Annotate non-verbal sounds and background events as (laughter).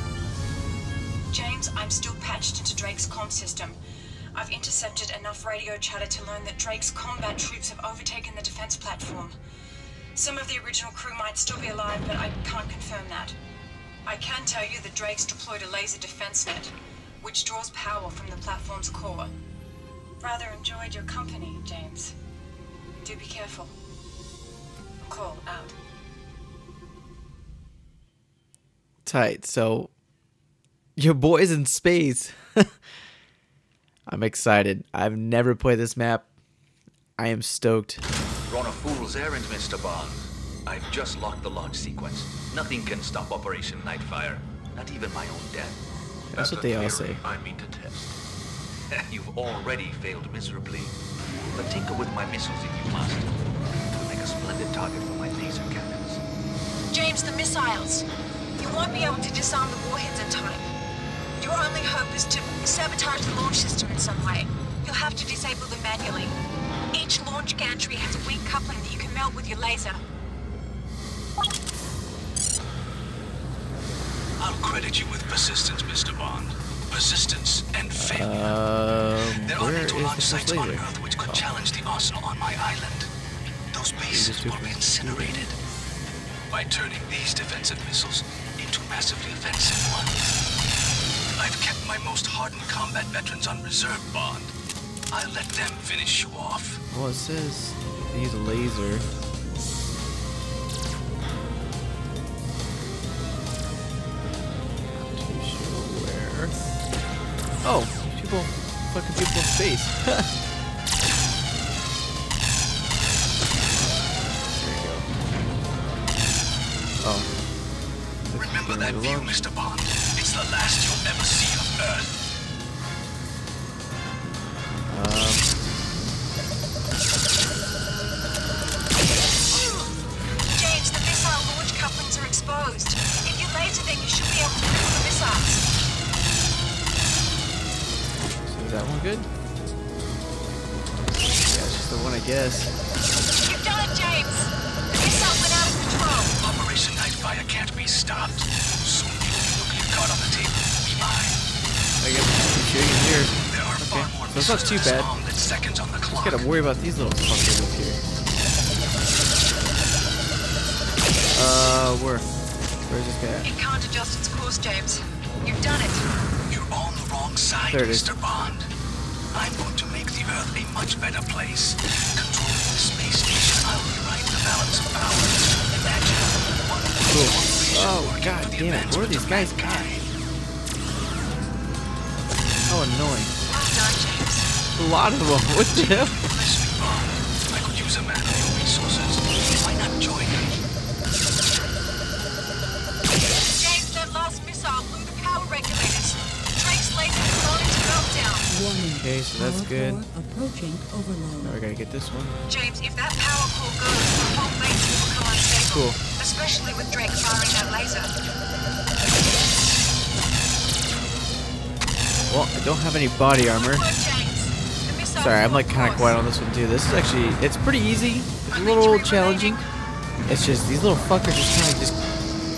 James, I'm still patched into Drake's comm system. I've intercepted enough radio chatter to learn that Drake's combat troops have overtaken the defense platform. Some of the original crew might still be alive, but I can't confirm that. I can tell you that Drake's deployed a laser defense net, which draws power from the platform's core. Rather enjoyed your company, James. Do be careful. Call out. Tight. So, your boy's in space. (laughs) I'm excited. I've never played this map. I am stoked. You're on a fool's errand, Mr. Bond. I've just locked the launch sequence. Nothing can stop Operation Nightfire. Not even my own death. That's what they all say. I mean to test. (laughs) You've already failed miserably. But tinker with my missiles if you must. It'll make a splendid target for my laser cannons. James, the missiles! You won't be able to disarm the warheads in time. Your only hope is to sabotage the launch system in some way. You'll have to disable them manually. Each launch gantry has a weak coupling that you can melt with your laser. I'll credit you with persistence, Mr. Bond. Persistence and failure. Um, there are NATO launch sites on? Earth which could challenge the arsenal on my island. Those bases will be incinerated by turning these defensive missiles into massively offensive ones. I've kept my most hardened combat veterans on reserve, Bond. I'll let them finish you off. Well, it says use a laser. Fucking people in space. (laughs) there you go. Oh. Remember that view, Mr. Bond. It's the last you'll ever see of Earth. Um. James, the missile launch couplings are exposed. If you laser them, you should be able to kill the missiles. Is that one good? Yeah, the one, I guess. You've done it, James! The missile went out of control. Operation Nightfire can't be stopped. Soon the only nuclear card on the table will be mine. I guess I'm shooting here. There are far more so it's not too bad. seconds on the clock. Gotta worry about these little fuckers up here. Uh, where? Where's this guy at? It can't adjust its course, James. You've done it. You're on the wrong side, There it is. Mr. Bond. I'm going to make the Earth a much better place. Controlling the space station, I'll rewrite the balance of power. Imagine one Cool. Oh, god damn it. Where are these guys mankind. How annoying. Well done, James. A lot of them. (laughs) What the hell? I could use a man resources. Okay, so that's Power good. core approaching overload. Now we gotta get this one. James, if that power core goes, the whole base will become unstable. Cool. Especially with Drake firing that laser. Well, I don't have any body armor. Good work, James. The missile Sorry, I'm like kind of quiet on this one too. This is actually, it's pretty easy. It's a little challenging. It's just these little fuckers just kind of just